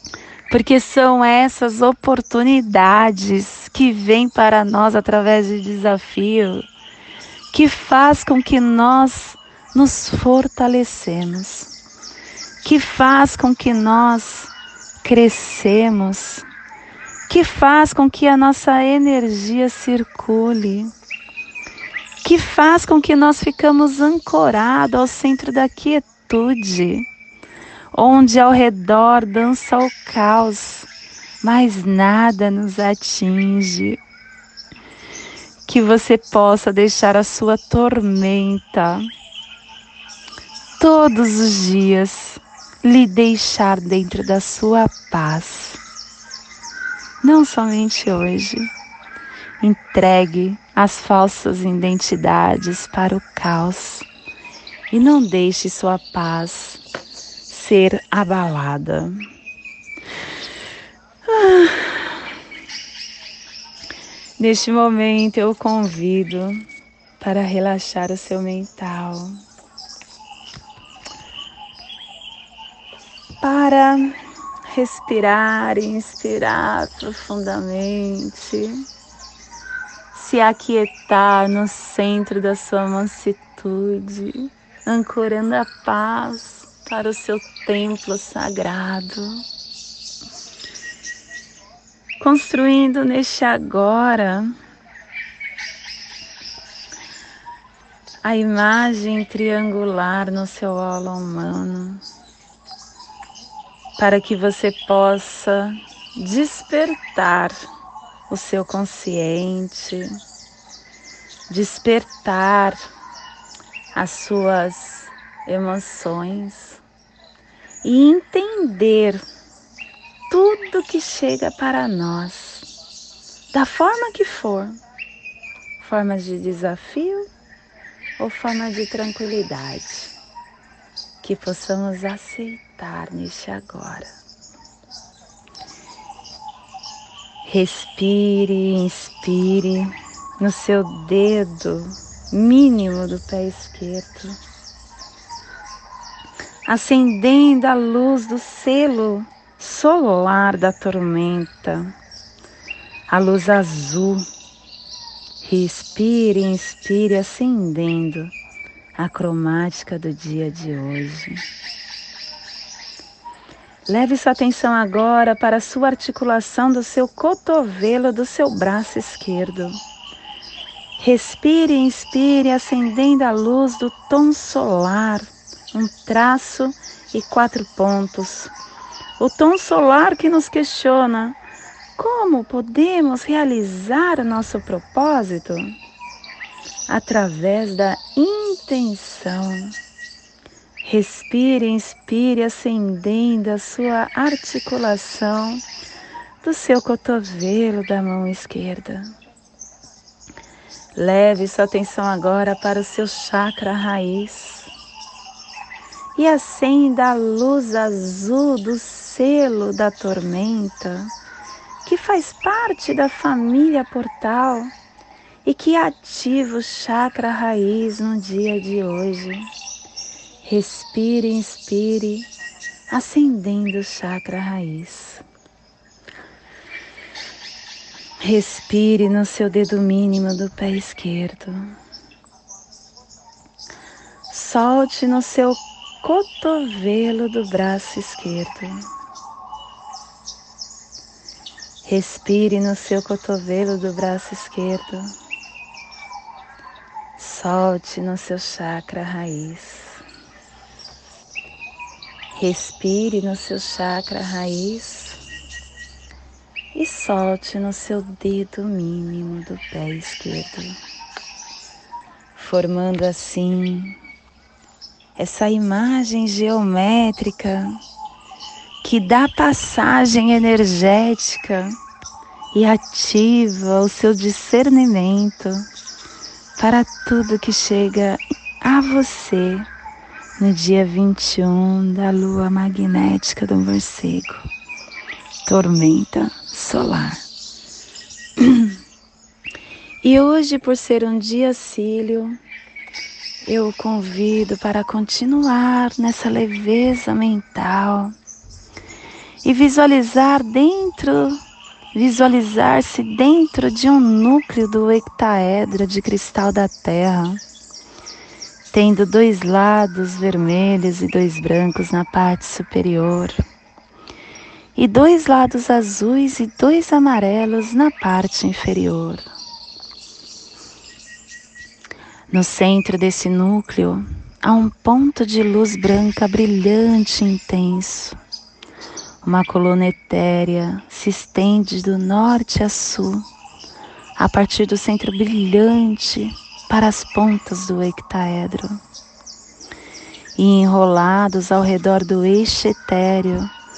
Porque são essas oportunidades que vêm para nós através de desafios que faz com que nós nos fortalecemos, que faz com que nós crescemos, que faz com que a nossa energia circule, que faz com que nós ficamos ancorados ao centro da quietude, onde ao redor dança o caos, mas nada nos atinge que você possa deixar a sua tormenta todos os dias lhe deixar dentro da sua paz. Não somente hoje. Entregue as falsas identidades para o caos e não deixe sua paz ser abalada. Ah. Neste momento eu convido para relaxar o seu mental, para respirar e inspirar profundamente, se aquietar no centro da sua mansitude, ancorando a paz para o seu templo sagrado. Construindo neste agora a imagem triangular no seu holo humano, para que você possa despertar o seu consciente, despertar as suas emoções e entender tudo que chega para nós, da forma que for forma de desafio ou forma de tranquilidade. que possamos aceitar neste agora. Respire, inspire no seu dedo mínimo do pé esquerdo, acendendo a luz do selo solar da tormenta, a luz azul. Respire, inspire, acendendo a cromática do dia de hoje. Leve sua atenção agora para a sua articulação do seu cotovelo do seu braço esquerdo. Respire, inspire, acendendo a luz do tom solar, um traço e quatro pontos. O tom solar que nos questiona como podemos realizar nosso propósito? Através da intenção. Respire, inspire, acendendo a sua articulação do seu cotovelo da mão esquerda. Leve sua atenção agora para o seu chakra raiz e acenda a luz azul do selo da tormenta que faz parte da família portal e que ativa o chakra raiz no dia de hoje. Respire, inspire, acendendo o chakra raiz. Respire no seu dedo mínimo do pé esquerdo. Solte no seu cotovelo do braço esquerdo. Respire no seu cotovelo do braço esquerdo. Solte no seu chakra raiz. Respire no seu chakra raiz e solte no seu dedo mínimo do pé esquerdo, formando assim essa imagem geométrica que dá passagem energética e ativa o seu discernimento para tudo que chega a você no dia 21 da lua magnética do morcego, tormenta solar. E hoje, por ser um dia cílio, eu o convido para continuar nessa leveza mental e visualizar dentro, visualizar-se dentro de um núcleo do hectaedra de cristal da Terra, tendo dois lados vermelhos e dois brancos na parte superior, e dois lados azuis e dois amarelos na parte inferior. No centro desse núcleo há um ponto de luz branca brilhante e intenso uma coluna etérea se estende do norte a sul, a partir do centro brilhante para as pontas do hectaedro. E enrolados ao redor do eixo etéreo,